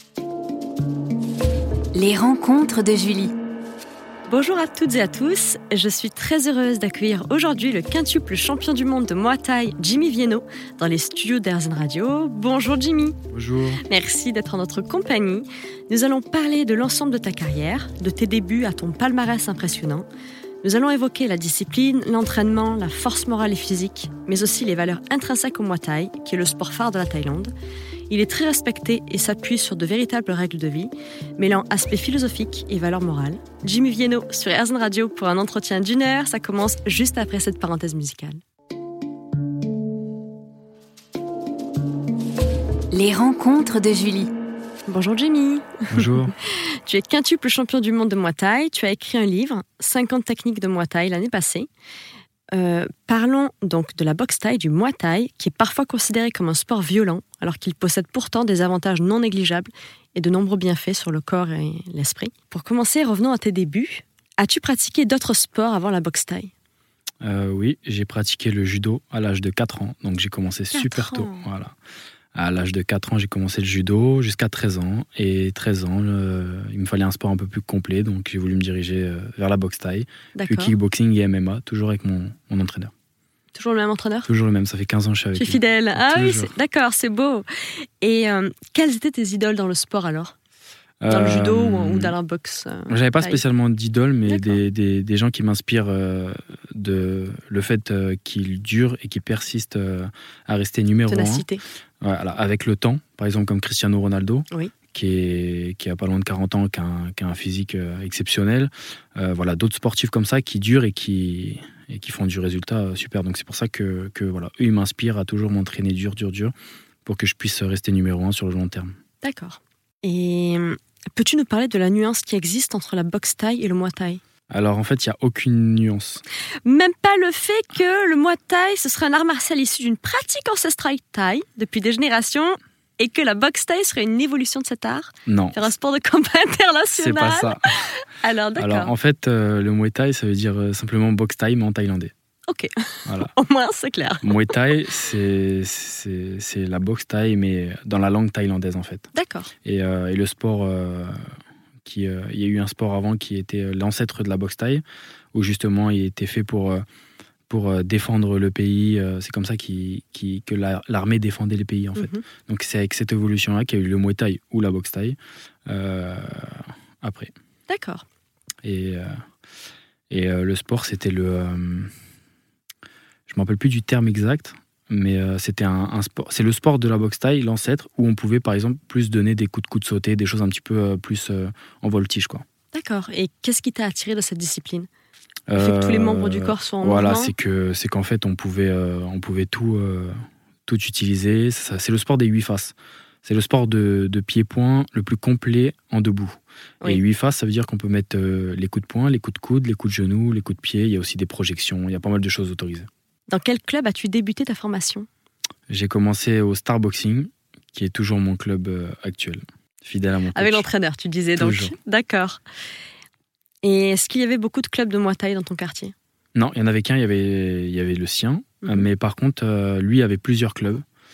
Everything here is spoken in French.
Les rencontres de Julie. Bonjour à toutes et à tous, je suis très heureuse d'accueillir aujourd'hui le quintuple champion du monde de Muay Thai, Jimmy Vienno, dans les studios d'Airzen Radio. Bonjour Jimmy. Bonjour. Merci d'être en notre compagnie. Nous allons parler de l'ensemble de ta carrière, de tes débuts à ton palmarès impressionnant. Nous allons évoquer la discipline, l'entraînement, la force morale et physique, mais aussi les valeurs intrinsèques au Muay Thai, qui est le sport phare de la Thaïlande. Il est très respecté et s'appuie sur de véritables règles de vie, mêlant aspects philosophiques et valeurs morales. Jimmy Vienno sur Airzone Radio pour un entretien d'une heure. Ça commence juste après cette parenthèse musicale. Les rencontres de Julie. Bonjour Jimmy. Bonjour. tu es quintuple champion du monde de Muay Thai. Tu as écrit un livre, 50 techniques de Muay Thai, l'année passée. Euh, parlons donc de la boxe Thai, du Muay Thai, qui est parfois considéré comme un sport violent, alors qu'il possède pourtant des avantages non négligeables et de nombreux bienfaits sur le corps et l'esprit. Pour commencer, revenons à tes débuts. As-tu pratiqué d'autres sports avant la boxe Thai euh, Oui, j'ai pratiqué le judo à l'âge de 4 ans, donc j'ai commencé super tôt. Voilà. À l'âge de 4 ans, j'ai commencé le judo. Jusqu'à 13 ans. Et 13 ans, il me fallait un sport un peu plus complet, donc j'ai voulu me diriger euh, vers la boxe taille, puis kickboxing et MMA, toujours avec mon, mon, entraîneur. Toujours le même entraîneur? Toujours le même, ça fait 15 ans que je suis avec Tu es fidèle. Ah oui, d'accord, c'est beau. Et euh, quelles étaient tes idoles dans le sport alors? Dans le judo ou, dans la boxe euh, J'avais pas spécialement d'idoles, mais des, des, des, gens qui m'inspirent de le fait qu'ils durent et qu'ils persistent à rester numéro Ténacité. un. avec le temps, par exemple comme Cristiano Ronaldo, qui, est, qui a pas loin de 40 ans, qui a un, physique exceptionnel. voilà, d'autres sportifs comme ça qui durent et qui, et qui font du résultat super. Donc c'est pour ça que, que voilà, eux, ils m'inspirent à toujours m'entraîner dur, dur, dur, pour que je puisse rester numéro un sur le long terme. D'accord. Et peux-tu nous parler de la nuance qui existe entre la boxe taille et le muay thai alors en fait, il n'y a aucune nuance. Même pas le fait que le Muay Thai, ce serait un art martial issu d'une pratique ancestrale Thai depuis des générations et que la boxe Thai serait une évolution de cet art? Non. Faire un sport de combat international? C'est pas ça. Alors d'accord. Alors en fait, euh, le Muay Thai, ça veut dire euh, simplement boxe Thai, mais en thaïlandais. Ok. Voilà. Au moins, c'est clair. Muay Thai, c'est la boxe Thai, mais dans la langue thaïlandaise en fait. D'accord. Et, euh, et, le sport euh, il y a eu un sport avant qui était euh, l'ancêtre de la boxe taille, où justement il était fait pour, euh, pour défendre le pays. C'est comme ça qui que l'armée défendait les pays en fait. Mhm. Donc c'est avec cette évolution-là qu'il y a eu le Muay Thai ou la boxe taille après. D'accord. Et, et le sport, c'était le. Je ne me rappelle plus du terme exact, mais euh, c'était un, sport. C'est le sport de la boxe taille, l'ancêtre, où on pouvait par exemple plus donner des coups de coups de sauté, des choses un petit peu euh, plus euh, en voltige, quoi. D'accord. Et qu'est-ce qui t'a attiré de cette discipline? Le fait que tous les membres du corps soient en Voilà, c'est que c'est qu'en fait on pouvait on pouvait tout tout utiliser. C'est le sport des huit faces. C'est le sport de, de pied-point le plus complet en debout. Et huit faces, ça veut dire qu'on peut mettre les coups de poing, les coups de coude, les coups de genoux, les coups de pied. Il y a aussi des projections. Il y a pas mal de choses autorisées. Dans quel club as-tu débuté ta formation? J'ai commencé au Starboxing, qui est toujours mon club euh, actuel, fidèle à mon coach. Avec l'entraîneur, tu disais donc. D'accord. Et est-ce qu'il y avait beaucoup de clubs de Muay Thai dans ton quartier? Non, il y en avait qu'un, il y avait, il y avait le sien. Mhm. Mais par contre, euh, lui avait plusieurs clubs,